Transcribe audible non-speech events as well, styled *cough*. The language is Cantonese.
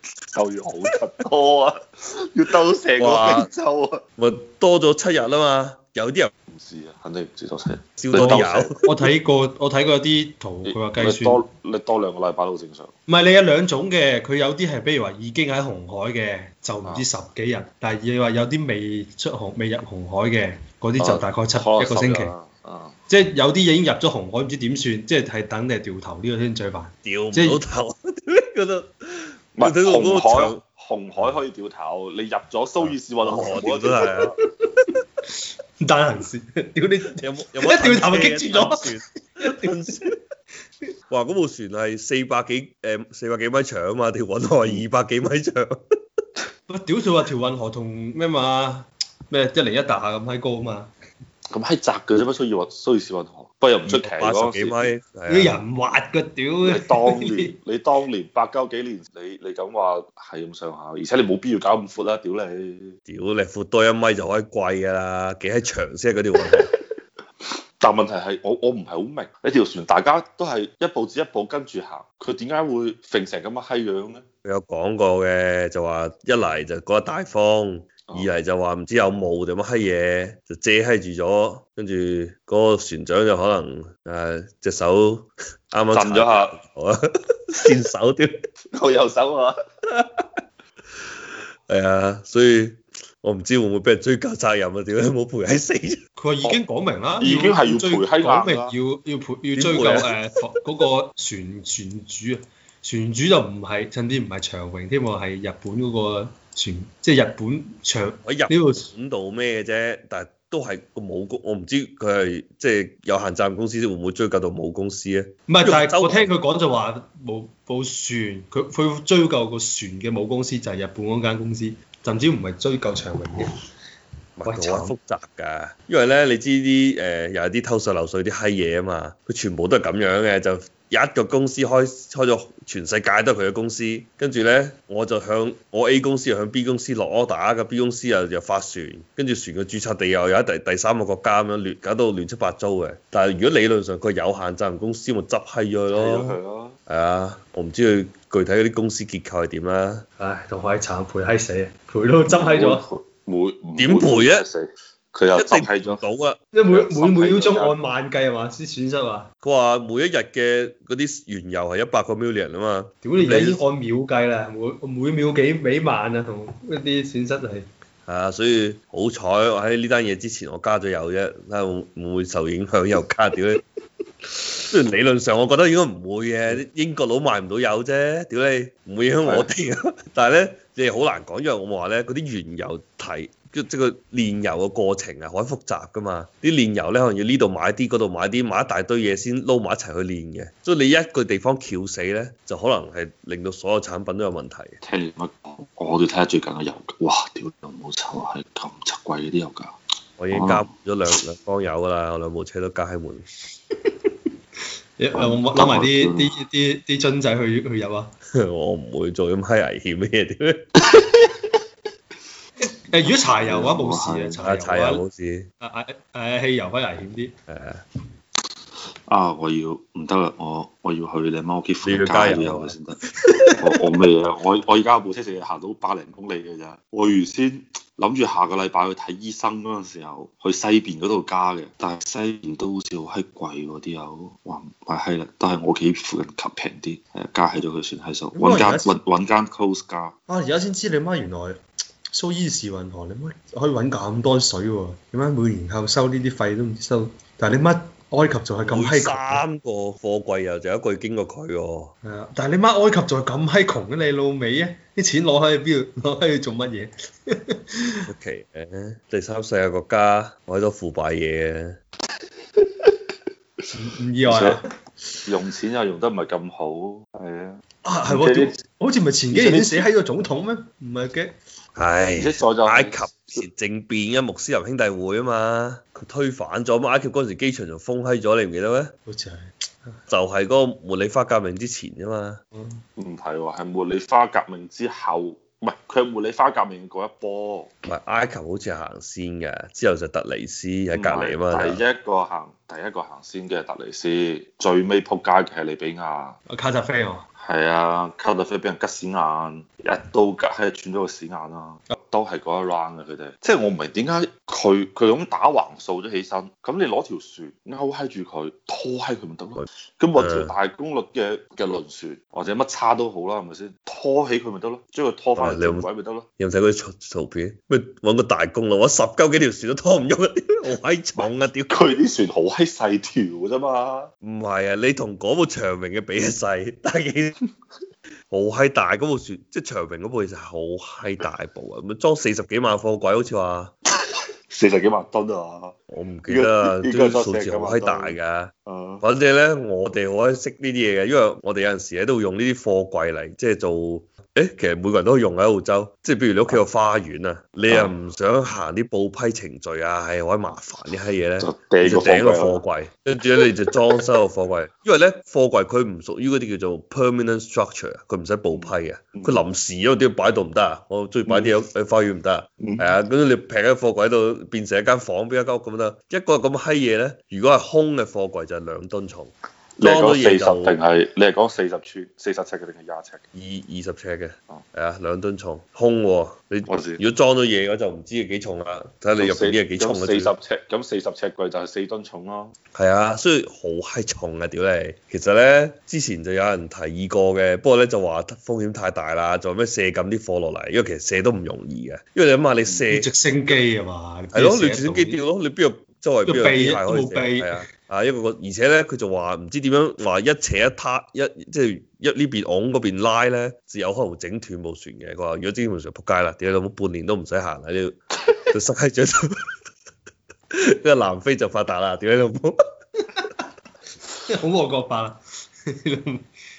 就要好出多啊，要兜成個非洲啊！咪多咗七日啦嘛，有啲人唔知啊，肯定唔知道先。少多啲有，我睇過我睇過啲圖，佢話計你算，多你多兩個禮拜都好正常。唔係你有兩種嘅，佢有啲係比如話已經喺紅海嘅，就唔知十幾日，但係你話有啲未出紅未入紅海嘅，嗰啲就大概七可能一個星期十日，啦啊，即係有啲已經入咗紅海，唔知點算，即係係等定係掉頭呢個先最 *laughs* 煩。掉唔即係 *laughs* 到頭，嗰度唔係你睇到嗰個紅場海，紅海可以掉頭，你入咗蘇伊士運河我冇掉得都頭係啊，單行線， *laughs* 屌你！ *laughs* 有冇有一冇掉頭咪激住咗咗？一條 *laughs* 船，哇！嗰部船係四百幾誒四百幾米長啊嘛，條運河二百幾米長，喂屌佢話條運河同咩嘛咩一零一大廈咁閪高啊嘛，咁閪窄嘅啫嘛，蘇伊運蘇伊士運河，不過又唔出奇八嗰十陣時幾米。。啲係啊人滑嘅屌。你當年 *laughs* 你當年八九幾年，你你咁話係咁上下，而且你冇必要搞咁闊啦，屌你！屌你闊多一米就可以貴㗎啦，幾閪長先係嗰條運河。但問題係我我唔係好明，你條船大家都係一步至一步跟住行，佢點解會揈成咁嘅閪樣咧？佢有講過嘅，就話一嚟就嗰日大風，哦二嚟就話唔知有霧定乜閪嘢，就遮閪住咗，跟住嗰個船長就可能誒隻、手 *laughs* 啱啱震咗下， *laughs* 好啊， *laughs* 跣手啲，我右手啊，係啊，所以我唔知會唔會俾人追究責任啊？屌 *laughs* 你冇賠喺死， *laughs* 佢話已經講明啦，哦已經係要追賠閪硬啦啊講明要要賠要追究點賠誒嗰個船船主啊，船主就唔係甚至唔係長榮添喎，係日本嗰個船，即係日本長呢我入個管到咩啫？但係都係個母公，我唔知佢係即係有限責任公司會唔會追究到母公司啊咧？唔係，但周係我聽佢講就話冇部船，佢佢會追究個船嘅母公司就係日本嗰間公司，甚至唔係追究長榮嘅。唔係喂好複雜㗎，因為咧你知啲誒、呃又係啲偷稅漏税啲閪嘢啊嘛，佢全部都係咁樣嘅，就一個公司開開咗全世界都係佢嘅公司，跟住咧我就向我 A 公司又向 B 公司落 order，個 B 公司又又發船，跟住船嘅註冊地又有喺第第三個國家咁樣亂，搞到亂七八糟嘅。但係如果理論上佢有限責任公司，咪執閪咗佢睇咗佢咯。咯。係啊，我唔知佢具體嗰啲公司結構係點啦。唉，仲可以慘賠閪死啊！賠到執閪咗，每每點賠啊死佢又一執閪定唔咗，到啊！即係十每每每幾秒鐘個按萬計係嘛？啲損失話，佢話每一日嘅嗰啲原油係一百個 million 啊嘛，屌你而家已經按秒計啦，每每秒幾幾萬啊，同一啲損失係。係啊，所以好彩我喺呢單嘢之前我加咗油啫，睇下會唔會受影響又加屌你。雖然理論上我覺得應該唔會嘅，啲英國佬賣唔到油啫，屌你唔會影響我哋啊。但係咧，你係好難講，因為我話咧嗰啲原油提。即係個煉油嘅過程係好複雜㗎嘛，啲煉油咧可能要呢度買啲，嗰度買啲，買一大堆嘢先撈埋一齊去煉嘅，所以你一個地方翹死咧，就可能係令到所有產品都有問題嘅。聽你乜講，我哋睇下最近嘅油價，哇！屌你冇臭係咁柒貴嘅啲油價，我已經加咗兩兩缸油㗎啦，我兩部車都加喺門。 *laughs* 誒我我攞埋啲啲啲啲樽仔去去入啊！我唔會做咁閪危險嘅嘢，屌誒，如果柴油嘅話冇事啊！啊，柴柴油油嘅冇事，話誒誒誒汽油可以危險啲。係啊啊！我要唔得啦，我我要去你媽屋企附近你要加加油啲油先得。我我未啊，我我而家部車淨係行到百零公里嘅咋。我原先諗住下個禮拜去睇醫生嗰陣時候，去西邊嗰度加嘅，但係西邊都好似好閪貴喎啲油，哇買閪啦！但係我屋企附近及平啲，係啊加起咗佢算係數，咁我揾而家間揾揾間 close 加。啊！而家先知你媽原來蘇伊士運河，你乜可以揾咁多水喎？點解每年後收呢啲費都唔知收？但係你乜埃及就係咁每閪窮，三個貨櫃又就有一個經過佢喎。係啊！但係你乜埃及就係咁閪窮嘅，你老味啊！啲錢攞喺邊度？攞喺去做乜嘢？出奇嘅，第三世界國家買咗腐敗嘢嘅，唔唔意外啊！用錢又用得唔係咁好，係啊，啊，係喎，即係屌好似唔係前幾年先死喺個總統咩？唔係嘅，唉而且，再就係埃及前政變嘅穆斯林兄弟會啊嘛，佢推翻咗嘛，埃及嗰陣時機場就封閪咗，你唔記得咩？好似係。就係嗰個茉莉花革命之前啊嘛，唔係喎，係茉莉花革命之後，唔係佢係茉莉花革命嗰一波，唔係埃及好似係行先嘅，之後就突尼斯喺唔隔離啊係嘛第，一個行第一個行先嘅係特尼斯，最尾撲街嘅係利比亞。啊卡扎菲喎，係啊，卡特菲俾人吉屎眼，一刀吉喺度斷咗個屎眼啦，啊都係嗰一 round 啊嘅佢哋。即係我唔明點解佢佢咁打橫掃咗起身，咁你攞條船勾閪住佢，拖閪佢咪得嗯咯？咁揾條大功率嘅嘅輪船或者乜叉都好啦，係咪先？拖起佢咪得咯，將佢拖翻啊喂你有正冇位咪得咯。有冇睇嗰啲圖圖片？咩揾個大公路，我十鳩幾條船都拖唔喐啊，好閪重啊，屌！佢啲船好閪細條嘅啫嘛，唔係啊，你同嗰部長榮嘅比係細， *laughs* 但係其實好閪大嗰部船，即係長榮嗰部其實係好閪大部啊，咁裝四十幾萬貨櫃好似話，四十幾萬噸啊！我唔記得啦，應該啲應該數字好閪大㗎。啊，反正咧，我哋好閪識呢啲嘢嘅，因為我哋有陣時喺度用呢啲貨櫃嚟，即係做，誒，其實每個人都可以用喺澳洲，即係譬如你屋企個花園啊，你又唔想行啲報批程序啊，係好閪麻煩啲閪嘢咧。就掟個就貨頂個櫃啊貨啦。櫃，跟住咧你就裝修個貨櫃， *laughs* 因為咧貨櫃佢唔屬於嗰啲叫做 permanent structure，佢啊唔使報批嘅，嗯佢臨時嗰啲擺度唔得啊，我中意擺啲嘢喺花園唔得啊，嗯係啊，咁你劈喺貨櫃度變成一間房，變一間屋咁得，一個咁閪嘢咧，如果係空嘅貨櫃就係兩噸重，你係裝講咗四嘢十定啊就係你係講四十寸、四十尺嘅定係廿尺？二二十尺嘅哦，係啊，兩噸重，空喎，你我知如果裝咗嘢我就唔知幾重啦，睇下你入邊啲嘢幾重啊咁嘅四啫十尺，咁四十尺櫃就係四噸重咯。係啊，所以好閪重啊！屌你，其實咧之前就有人提議過嘅，不過咧就話風險太大啦，就話咩卸咁啲貨落嚟，因為其實卸都唔容易嘅，因為你諗下你你卸直升機啊嘛，係咯，你直直升機掉咯，你邊度周圍邊度機械可以個鼻都冇卸鼻係啊，啊一個個，而且咧佢就話唔知點樣話一扯一撻一即係一呢邊拱嗰邊拉咧，就有可能會整斷部船嘅。佢話如果整斷部船仆街啦，屌你老母半年都唔使行啦，你就塞喺咗度，因為南非就發達啦，屌你老母！好過國 *laughs* 法啦，啲